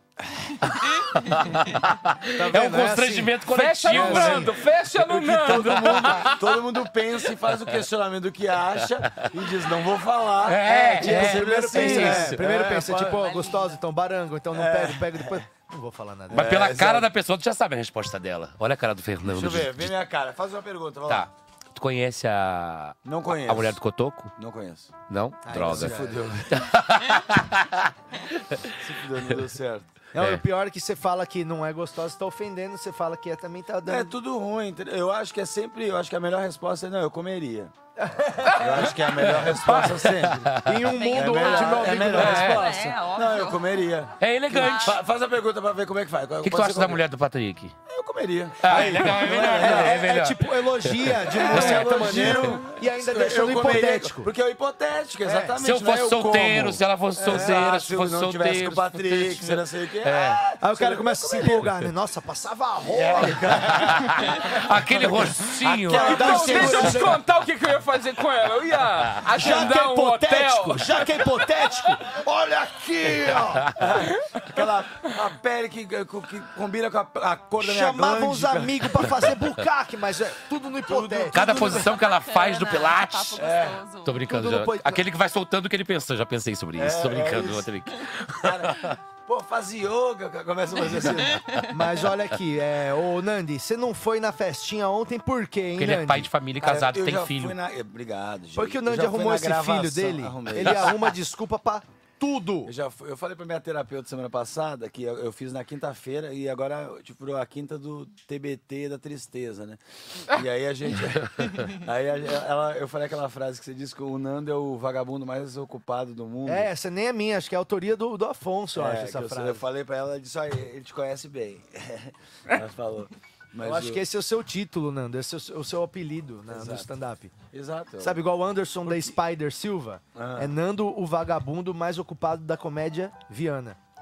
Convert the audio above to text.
é um vendo? É assim. constrangimento Fecha coletivo. né? no Nando, fecha no Nando. Todo mundo, todo mundo pensa e faz o questionamento do que acha e diz, não vou falar. É, tinha é, que ser primeiro assim, pensa, né? é, primeiro É, pensa, pode- tipo, ó, gostoso, então barango, então não pego, pego depois. Não vou falar nada. É. Mas pela É, cara exato. da pessoa, tu já sabe a resposta dela. Olha a cara do Fernando. Deixa eu ver, de- vem de- minha cara. Faz uma pergunta, vai Tá. lá. Tu conhece a. Não conheço. A mulher do Cotoco? Não conheço. Não? Droga. Se fudeu, não deu certo. Não, É. e o pior é que você fala que não é gostosa, você tá ofendendo, você fala que é também tá É dando. tudo ruim, entendeu? Eu acho que é sempre, eu acho que a melhor resposta é não, eu comeria. Eu acho que é a melhor resposta sempre. Em um Tem mundo que onde falar. não É há a melhor melhor resposta. É, óbvio. não, eu comeria. É elegante. Fa- faz a pergunta pra ver como é que faz. O que, que tu acha da mulher do Patrick? Eu comeria. Ah, é legal, é melhor. né? É, É melhor. tipo elogia de uma Eu certa maneira elogio. e ainda é, Eu deixando comeria, hipotético. Porque é o hipotético, exatamente. se eu não é fosse solteiro, como. É. se ela fosse solteira, Exato, se fosse não solteiro. tivesse com o Patrick, se não sei o quê. É. Aí o Ah, cara começa a se empolgar, né? Nossa, passava a rola. É. Aquele rostinho. Aquela- Dá Não, um Então, deixa eu segundo. te contar o que, que eu ia fazer com ela. Eu ia Já que é agendar um hipotético, hotel. já que é hipotético, olha aqui, ó. Aquela a pele que, que combina com a, a cor da minha Chamavam os glande, cara. amigos pra fazer bucaque, mas é tudo no hipotético. Cada posição que ela faz do É, Bacana, Pilates. É. papo gostoso. Tô brincando Tudo já. pode- Aquele que vai soltando o que ele pensa. Já pensei sobre É, isso. Tô brincando, É, isso. Patrick. Cara, Pô, faz yoga, cara, começa a fazer assim. Mas olha aqui, é, ô Nandi, você não foi na festinha ontem por quê, hein, Porque ele é Nandi? Ah, pai de família, casado, Eu tem já filho. fui na- Obrigado, gente. Porque o Eu Nandi já fui arrumou na esse gravação, filho dele, arrumei. ele arruma desculpa pra tudo. Eu, já fui- eu falei pra minha terapeuta semana passada que eu, eu fiz na quinta-feira e agora, tipo, a quinta do TBT da tristeza, né? E aí a gente. aí a- ela, eu falei aquela frase que você disse que o Nando é o vagabundo mais desocupado do mundo. É, essa nem é minha, acho que é a autoria do, do Afonso, eu É, acho, que essa eu, frase. eu falei pra ela, ela disse, "Olha, ele te conhece bem. ela falou. Mas Eu acho o- que esse é o seu título, Nando, esse é o seu, o seu apelido na- no Exato. stand-up. Exato. Sabe, igual o Anderson da Spider Silva? Então. Ah. É Nando, o vagabundo mais ocupado da comédia Viana.